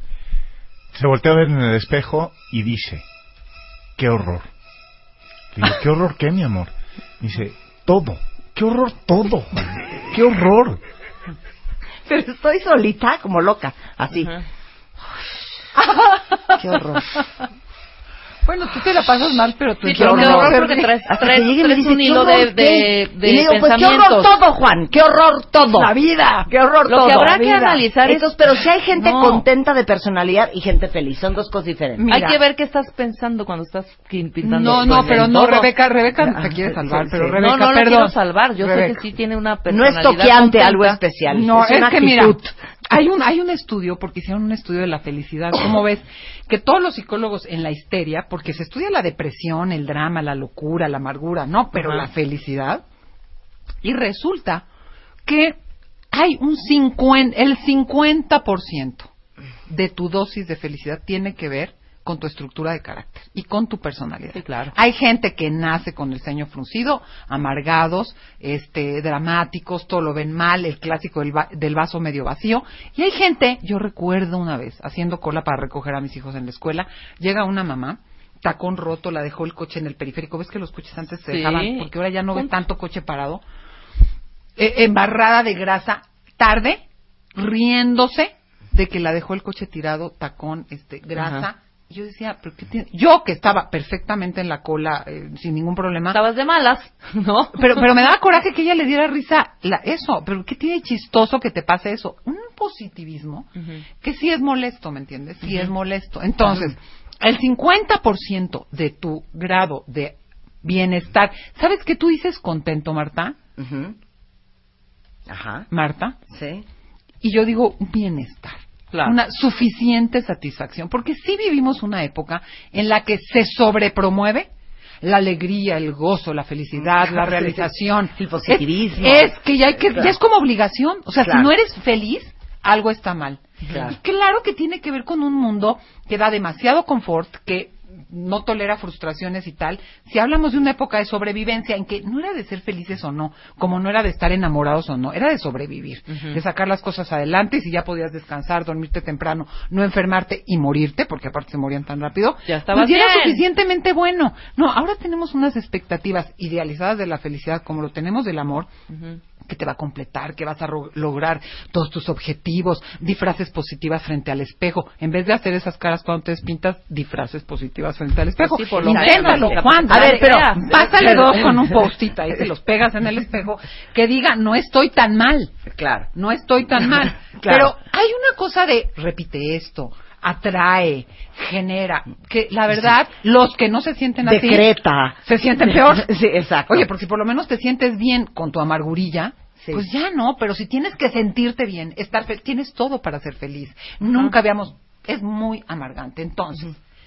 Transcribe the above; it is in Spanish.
Se voltea a ver en el espejo y dice, qué horror. Le digo, ¿qué horror qué, mi amor? Dice, todo. ¿Qué horror todo? ¿Qué horror? Pero estoy solita como loca, así. Qué horror. Bueno, tú te la pasas mal, pero tú Sí, qué horror horror. porque traes, Hasta traes- que llegue traes dice, un ¿qué hilo de, de, qué? de y le digo, pues qué horror todo, Juan, qué horror todo. La vida. Qué horror Lo todo. que habrá que analizar es- pero si hay gente No. contenta de personalidad y gente feliz, son dos cosas diferentes. Mira. Hay que ver qué estás pensando cuando estás pintando. No, no, pero en no, todo. Rebeca, Rebeca te quiere salvar, sí, pero sí. Rebeca, No, no perdón. quiero salvar. Yo sé Rebeca. que sí tiene una No es personalidad toqueante contenta. algo especial. No, es, es, una que mira. Hay un hay un estudio porque hicieron un estudio de la felicidad. ¿Cómo ves? Que todos los psicólogos en la histeria, porque se estudia la depresión, el drama, la locura, la amargura, no, pero la felicidad. Y resulta que hay un 50, el 50% de tu dosis de felicidad tiene que ver con tu estructura de carácter y con tu personalidad. Sí, claro. Hay gente que nace con el ceño fruncido, amargados, este, dramáticos, todo lo ven mal, el clásico del, va- del vaso medio vacío. Y hay gente, yo recuerdo una vez, haciendo cola para recoger a mis hijos en la escuela, llega una mamá, tacón roto, la dejó el coche en el periférico. ¿Ves que los coches antes se Sí. dejaban? Porque ahora ya no ves tanto coche parado. Eh, embarrada de grasa, tarde, riéndose de que la dejó el coche tirado, tacón, este, grasa. Ajá. Yo decía, ¿pero qué tiene? Yo que estaba perfectamente en la cola, eh, sin ningún problema. Estabas de malas, ¿no? Pero, pero me daba coraje que ella le diera risa la, eso. Pero ¿qué tiene chistoso que te pase eso? Un positivismo que sí es molesto, ¿me entiendes? Sí es molesto. Entonces, el 50% de tu grado de bienestar, ¿sabes qué tú dices contento, Marta? Ajá. Marta. Sí. Y yo digo bienestar. Claro. Una suficiente satisfacción. Porque sí vivimos una época en la que se sobrepromueve la alegría, el gozo, la felicidad, la Sí. realización. El positivismo. Es, es que ya hay que, ya es como obligación. O sea, Claro. si no eres feliz, algo está mal. Claro. Y claro que tiene que ver con un mundo que da demasiado confort, que no tolera frustraciones y tal. Si hablamos de una época de sobrevivencia en que no era de ser felices o no, como no era de estar enamorados o no, era de sobrevivir, de sacar las cosas adelante y si ya podías descansar, dormirte temprano, no enfermarte y morirte, porque aparte se morían tan rápido, Ya estabas pues era suficientemente bueno. No, ahora tenemos unas expectativas idealizadas de la felicidad como lo tenemos del amor, que te va a completar, que vas a lograr todos tus objetivos, di frases positivas frente al espejo. En vez de hacer esas caras cuando te despintas, di frases positivas frente al espejo. Pues sí, Inténtalo, Juan. a ver, pero pásale dos con un post-it ahí, te los pegas en el espejo, que diga, no estoy tan mal, Claro. no estoy tan mal. Claro. Pero hay una cosa de, repite esto, atrae, genera, que la verdad, los que no se sienten así, Decreta. se sienten peor. Sí, exacto. Oye, porque si por lo menos te sientes bien con tu amargurilla, Sí. pues ya no, pero si tienes que sentirte bien, estar fe- tienes todo para ser feliz. Nunca habíamos, es muy amargante. Entonces,